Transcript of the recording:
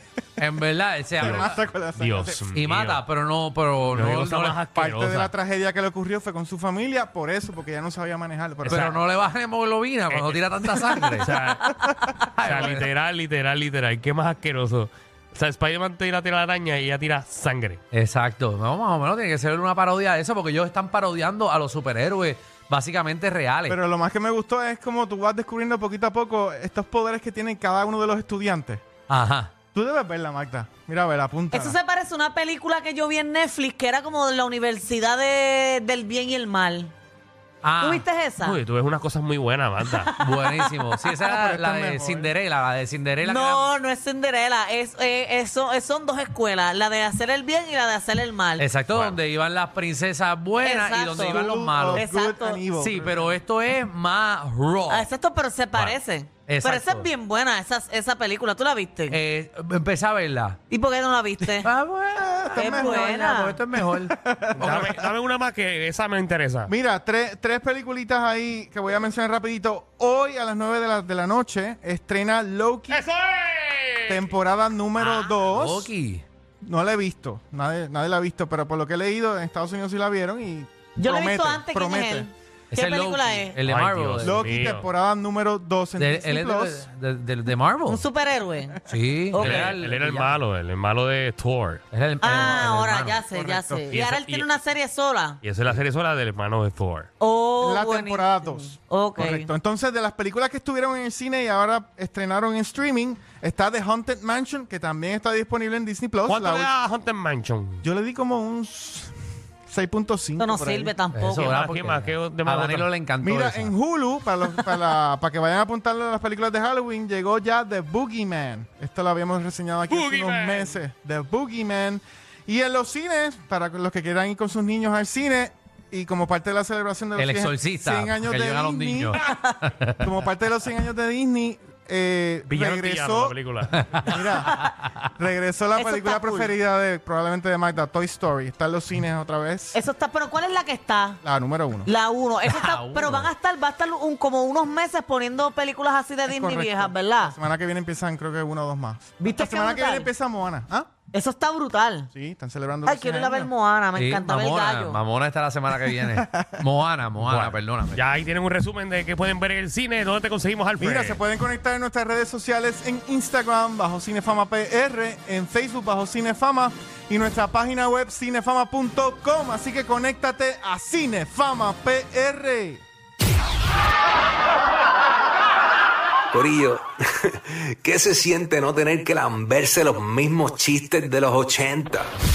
En verdad, él se abre Mata con la sangre. Dios mío. y mata, pero no, pero Pero no, qué no, cosa le- más Parte de asquerosa. la tragedia que le ocurrió fue con su familia, por eso, porque ella no sabía manejarlo. Pero, pero no le baja hemoglobina cuando Eh, tira tanta sangre. O sea, o sea, bueno. literal, literal, literal. Qué más asqueroso. O sea, Spider-Man tira, tira la araña y ella tira sangre. Exacto, no, más o menos tiene que ser una parodia de eso, porque ellos están parodiando a los superhéroes básicamente reales. Pero lo más que me gustó es como tú vas descubriendo poquito a poco estos poderes que tienen cada uno de los estudiantes. Ajá. Tú debes verla, Magda. Mira, a ver, apunta. Eso se parece a una película que yo vi en Netflix que era como de la universidad de- del bien y el mal. Ah, ¿Tú viste esa? Uy, tú ves unas cosas muy buenas, banda. Buenísimo. Sí, esa Ah, Pero es la esta es de mejor. Cinderella, la de Cinderella. que No, no es Cinderella. Es, eh, es- son- es- son dos escuelas, la de hacer el bien y la de hacer el mal. la- Exacto, donde iban las princesas buenas y donde Exacto. iban los malos. Es- Exacto. Sí, pero esto es más raw. Ah, Exacto, pero se parece. Pero esa exacto. es bien buena, esa, esa película. ¿Tú la viste? Eh, empecé a verla. ¿Y por qué no la viste? Ah, bueno, Es mejor, buena. ya, pues esto es mejor. dame, dame una más que esa me interesa. Mira, tres, tres peliculitas ahí que voy a mencionar rapidito. Hoy a las 9 de la, de la noche estrena Loki, ¡Eso es! temporada número 2. Loki. No la he visto, nadie, nadie la ha visto, pero por lo que he leído, en Estados Unidos sí la vieron y Yo la he promete, visto antes. ¿Quién promete. es él? ¿Qué Ese es película Loki, es? El de Ay, Marvel. Dios. de- Loki, mío. temporada número 2 en de- Disney él es Plus. de, de- de- de Marvel. Un superhéroe. Oh. Sí, Ok. Él, era- él era el villano. malo, el, el malo de Thor. Él era el- Ah, el- el ahora hermano. ya sé, ya Correcto. sé. Y Y ahora esa- él tiene y- una serie sola. Y esa es la serie sola del hermano de Thor. Oh, la buenísimo. temporada 2. Ok. Correcto. Entonces, de las películas que estuvieron en el cine y ahora estrenaron en streaming, está The Haunted Mansion, que también está disponible en Disney Plus. ¿Cuánto La le ul- da a Hunter Mansion? Yo le di como un s- 6.5. Esto no por ahí. sirve Eso, tampoco. ¿verdad? más? ¿Qué Porque más? ¿Qué a demás Danilo otra? le encantó Mira, esa. en Hulu, para, los- para, la- para que vayan apuntando a las películas de Halloween, llegó ya The Boogeyman. Esto lo habíamos reseñado aquí hace unos Boogeyman. meses. The Boogeyman. Y en los cines, para los que quieran ir con sus niños al cine, y como parte de la celebración de los El 100 exorcista. 100 años que de llegan los Disney, niños. como parte de los 100 años de Disney, eh, Villano y villano, la regresó, película. mira, regresó la Eso película está cool. preferida de probablemente de Magda, Toy Story. Está en los cines otra vez. Eso está, pero ¿cuál es la que está? La número uno. La 1. La uno. Pero van a estar, va a estar un- como unos meses poniendo películas así de Disney correcto. viejas, ¿verdad? La semana que viene empiezan, creo que uno o dos más. ¿Viste este La qué semana que brutal? viene empieza Moana. ¿Ah? Eso está brutal. Sí, están celebrando. Ay, los quiero ir 100 a ver años. Moana, me Sí, encantaba Mamona, el gallo. Mamona está la semana que viene. Moana, Moana, Bueno, perdóname. Ya ahí tienen un resumen de que pueden ver en el cine, dónde te conseguimos Alfred. Mira, se pueden conectar en nuestras redes sociales en Instagram bajo Cinefama PR, en Facebook bajo Cinefama y nuestra página web cinefama.com. Así que conéctate a Cinefama PR. Corillo, ¿qué se siente no tener que lamberse los mismos chistes de los 80?